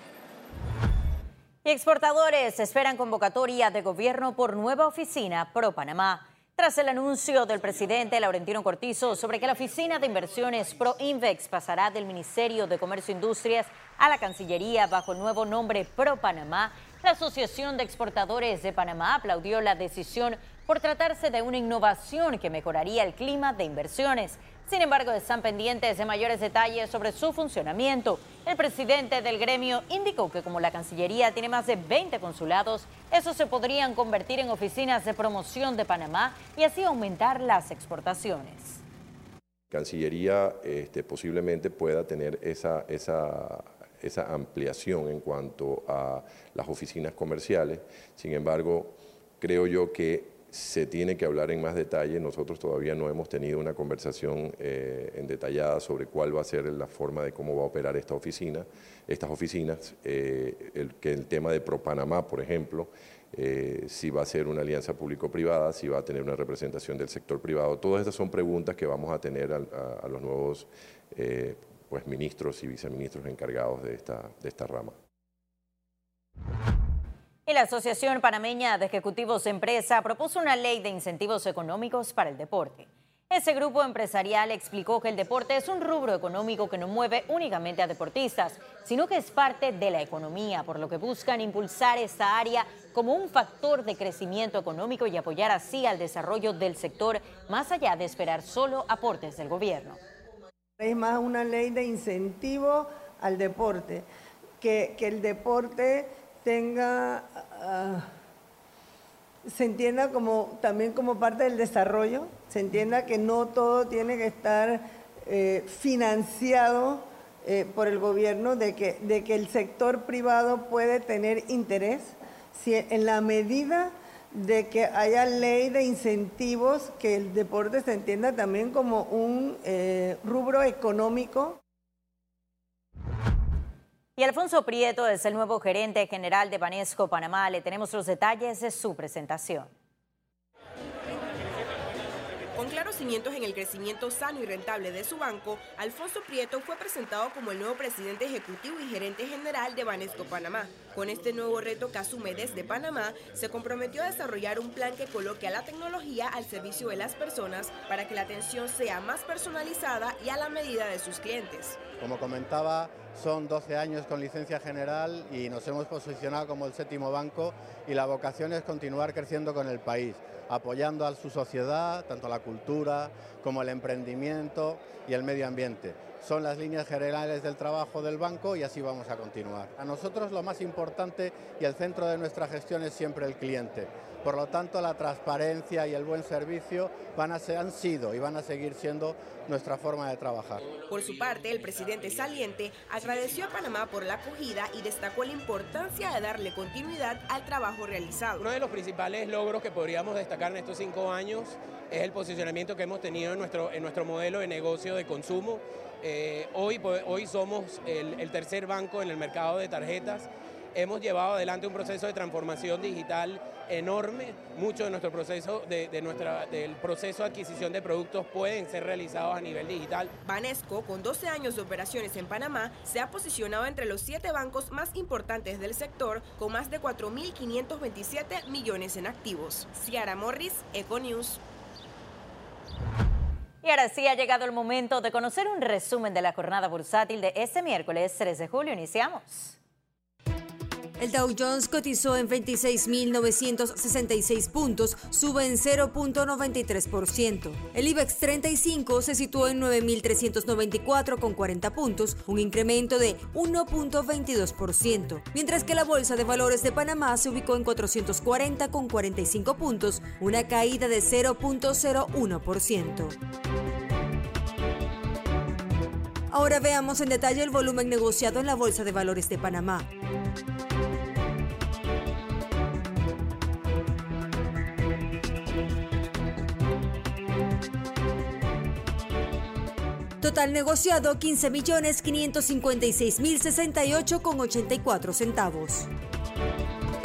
Y exportadores esperan convocatoria de gobierno por nueva oficina Pro Panamá. Tras el anuncio del presidente Laurentino Cortizo sobre que la oficina de inversiones Pro Invex pasará del Ministerio de Comercio e Industrias a la Cancillería bajo el nuevo nombre Pro Panamá, la Asociación de Exportadores de Panamá aplaudió la decisión por tratarse de una innovación que mejoraría el clima de inversiones. Sin embargo, están pendientes de mayores detalles sobre su funcionamiento. El presidente del gremio indicó que como la Cancillería tiene más de 20 consulados, esos se podrían convertir en oficinas de promoción de Panamá y así aumentar las exportaciones. Cancillería este, posiblemente pueda tener esa, esa, esa ampliación en cuanto a las oficinas comerciales. Sin embargo, creo yo que se tiene que hablar en más detalle. Nosotros todavía no hemos tenido una conversación eh, en detallada sobre cuál va a ser la forma de cómo va a operar esta oficina, estas oficinas, eh, el, que el tema de ProPanamá, por ejemplo, eh, si va a ser una alianza público-privada, si va a tener una representación del sector privado. Todas estas son preguntas que vamos a tener a, los nuevos pues, ministros y viceministros encargados de esta, de esta rama. Y la Asociación Panameña de Ejecutivos Empresa propuso una ley de incentivos económicos para el deporte. Ese grupo empresarial explicó que el deporte es un rubro económico que no mueve únicamente a deportistas, sino que es parte de la economía, por lo que buscan impulsar esta área como un factor de crecimiento económico y apoyar así al desarrollo del sector, más allá de esperar solo aportes del gobierno. Es más una ley de incentivo al deporte, que el deporte tenga, ah, se entienda como, también como parte del desarrollo, se entienda que no todo tiene que estar eh, financiado eh, por el gobierno, de que, de que el sector privado puede tener interés si, en la medida de que haya ley de incentivos, que el deporte se entienda también como un eh, rubro económico. Y Alfonso Prieto es el nuevo gerente general de Banesco Panamá. Le tenemos los detalles de su presentación. Con claros cimientos en el crecimiento sano y rentable de su banco, Alfonso Prieto fue presentado como el nuevo presidente ejecutivo y gerente general de Banesco Panamá. Con este nuevo reto que desde Panamá, se comprometió a desarrollar un plan que coloque a la tecnología al servicio de las personas para que la atención sea más personalizada y a la medida de sus clientes. Como comentaba, son 12 años con licencia general y nos hemos posicionado como el séptimo banco y la vocación es continuar creciendo con el país apoyando a su sociedad, tanto la cultura como el emprendimiento y el medio ambiente. Son las líneas generales del trabajo del banco y así vamos a continuar. A nosotros lo más importante y el centro de nuestra gestión es siempre el cliente. Por lo tanto, la transparencia y el buen servicio van a ser, han sido y van a seguir siendo nuestra forma de trabajar. Por su parte, el presidente saliente agradeció a Panamá por la acogida y destacó la importancia de darle continuidad al trabajo realizado. Uno de los principales logros que podríamos destacar en estos cinco años es el posicionamiento que hemos tenido en nuestro, en nuestro modelo de negocio de consumo. Eh, hoy, hoy somos el, el tercer banco en el mercado de tarjetas hemos llevado adelante un proceso de transformación digital enorme. Mucho de nuestro proceso, de, nuestra, del proceso de adquisición de productos pueden ser realizados a nivel digital. Banesco, con 12 años de operaciones en Panamá, se ha posicionado entre los siete bancos más importantes del sector, con más de 4.527 millones en activos. Ciara Morris, Econews. Y ahora sí ha llegado el momento de conocer un resumen de la jornada bursátil de este miércoles 3 de julio. Iniciamos. El Dow Jones cotizó en 26.966 puntos, sube en 0.93%. El IBEX 35 se situó en 9.394 con 40 puntos, un incremento de 1.22%, mientras que la Bolsa de Valores de Panamá se ubicó en 440 con 45 puntos, una caída de 0.01%. Ahora veamos en detalle el volumen negociado en la Bolsa de Valores de Panamá. Total negociado 15.556.068 con 84 centavos.